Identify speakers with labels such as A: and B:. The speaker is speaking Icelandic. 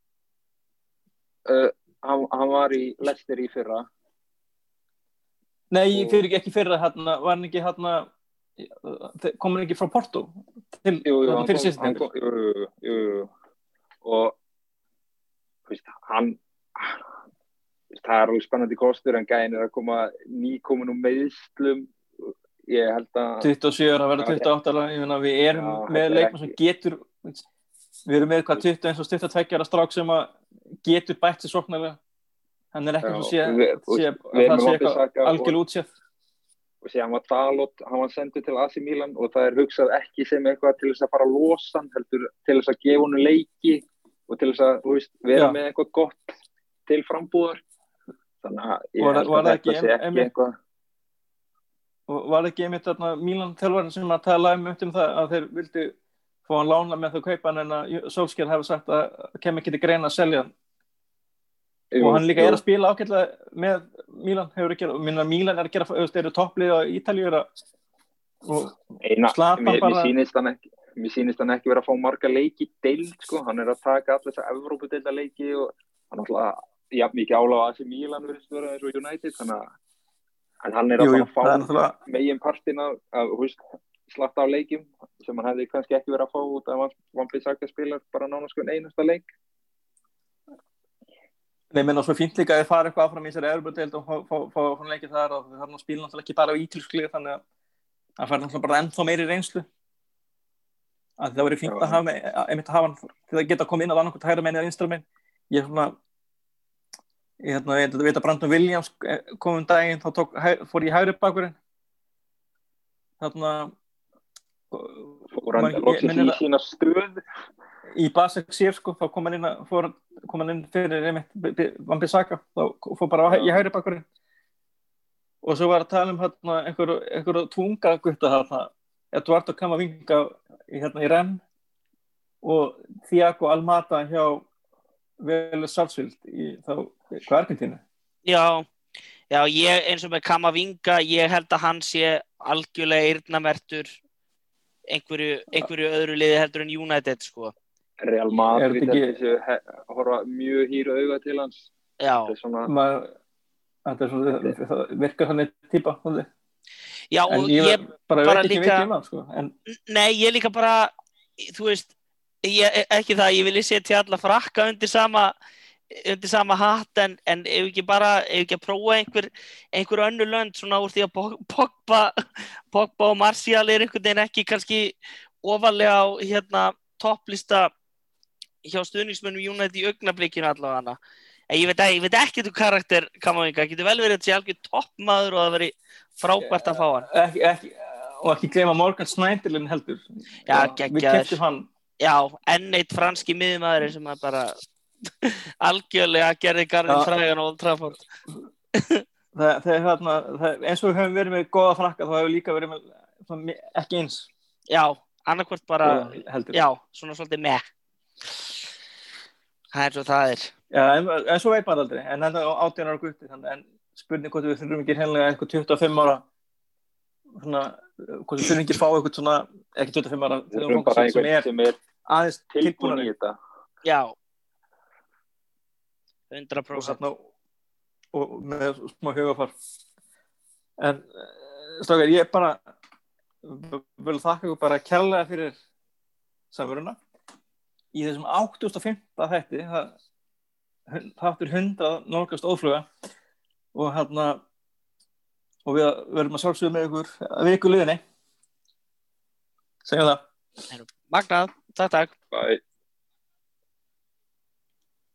A: uh, hann, hann var í Leicester í fyrra.
B: Nei, fyrir ekki fyrir hérna, var hann ekki hérna kom hann ekki frá Porto? Til,
A: jú, jú,
B: tímabil?
A: kom- jú, og veist, hann það er alveg spennandi kostur en gæðin er að koma nýkomin um meðslum ég held að
B: 27 ára, verða
A: Já,
B: 28 ára ég meina, við erum
A: Já,
B: með leikmann sem getur við erum með hvað 20 eins og 22 ára strák sem að getur bætt sér sóknarlega. Hann er ekki
A: Já,
B: svo sé, að það sé eitthvað
A: Wan-Bissaka og- og síðan var Dalot, hann var sendur til AC Milan og það er hugsað ekki sem eitthvað til þess að fara að losa hann, heldur til þess að gefa hann leiki og til þess að veist, vera
B: Já.
A: með eitthvað gott til frambúðar þannig að ég held að þetta sé ekki eitthvað
B: og var ekki einmitt þarna Mílan þjálfarinn sem að tala um, um það að þeir vildi fá hann lána með þau kaupa hann en að Solskjær hefði sagt að kem ekki til greina að selja hann
A: Jú,
B: og hann líka
A: jú.
B: er að spila ágætlega með Mílan hefur ekki, minna Mílan er að gera, þú veist, eru topplið á að- og
A: mér,
B: bara-
A: mér sýnist hann ekki mér sýnist hann ekki vera að fá marga leiki deild sko, hann er að taka allir þess að Evrópudeilda leiki og hann er alltaf jafn mikið ála á AC Milan verðist vera eins og United þannig að en hann er að
B: jú,
A: að fá megin partin af, af þú veist, slatt á leikjum sem hann hefði kannski ekki verið að fá út af Vampið Saga spilar bara nánast sko einasta leik
B: Nei, menn og svo fínt líka að þið fara eitthvað áfram í þessari Európa-deild og fá- svona leikið þar og það er að spila náttúrulega ekki bara á ítilsklið þannig að það fær náttúrulega bara ennþá meiri reynslu. Að það verið fínt
A: Já.
B: að hafa einmitt að hafa hann til að geta komið inn á annarkvæmt hægra meginn eða vinstra meginn ég er svona ég hérna, veit að Brandon Williams eh, kom um daginn, þá tók, fór ég hægri bakurinn þarna
A: fór hann loksins
B: minnir
A: í
B: að-
A: sína stöð
B: í Basek sér sko, þá kom hann inn, að- fór, kom hann inn fyrir einmitt Vampi Saka, þá fór bara á, í hægri bakkurinn og svo var að tala um hérna, einhver, einhver tunga gutta þarna, Eduardo Camavinga í, hérna, í Renn og Thiago Almada hjá Vélez Salsvild í þá, Argentínu?
C: Já, já, ég eins og með Kamavinga, ég held að hann sé algjörlega eyrnamertur einhverju, einhverju öðru liði heldur en United, sko.
A: Real Madrid
B: Er
A: þessu he- horfa mjög hýru auga til hans.
C: Já,
A: þetta er svona
B: Maður, þetta er svona, það virkar þannig típa,
C: já
B: en
C: og
B: ég,
C: ég,
B: bara,
C: bara líka-
B: um hann sko, en
C: nei, ég líka bara, þú veist, ég, ekki það, ég vilja setja alla frakka undir sama, undir sama hatt en, en ef ekki bara, ef ekki að prófa einhver, einhver önnu lönd svona úr því að Pog- Pogba, Pogba og Martial er einhvern veginn ekki kannski ofalega á hérna topplista hjá stuðningsmönnum United í augnablikinu allavega. En ég veit, veit ekki þú karakter Kamavinga, getur vel verið að sé algjör toppmaður og það veri frábært að fá hann.
B: Ekki, ekki, og ekki gleyma Morgan Snædilin heldur.
C: Já,
B: við keftum hann.
C: Já, enn eitt franski miðumæður sem að bara algjörlega gerði garðin
B: Já.
C: frægan og Trafford.
B: Það, það er hérna, eins og við höfum verið með góða frakka þá hefur líka verið með ekki eins.
C: Já, annarkvort bara
B: heldur.
C: Já, svona svolítið með Það er svo það er.
B: Já, en, en svo veit maður aldrei en þetta er átján ára gutti þannig, en spurning hvort við þurfum ekki hennilega eitthvað 25 ára svona, hvort við þurfum ekki að fá eitthvað svona ekki 25 ára
A: við þurfum bara
B: er
A: sem er
B: aðeins
A: tilbúin í þetta.
C: Já.
B: Og,
C: 100%
B: þarna, og með smá hugafar en stókar, ég bara vil þakka ykkur bara kærlega fyrir samveruna í þessum 8.5. þætti það þáttur 100 nálgast ófluga og hérna og við verðum að sjálfsögja með ykkur að viku liðinni segjum það
C: Magnað, takk takk
A: Bye.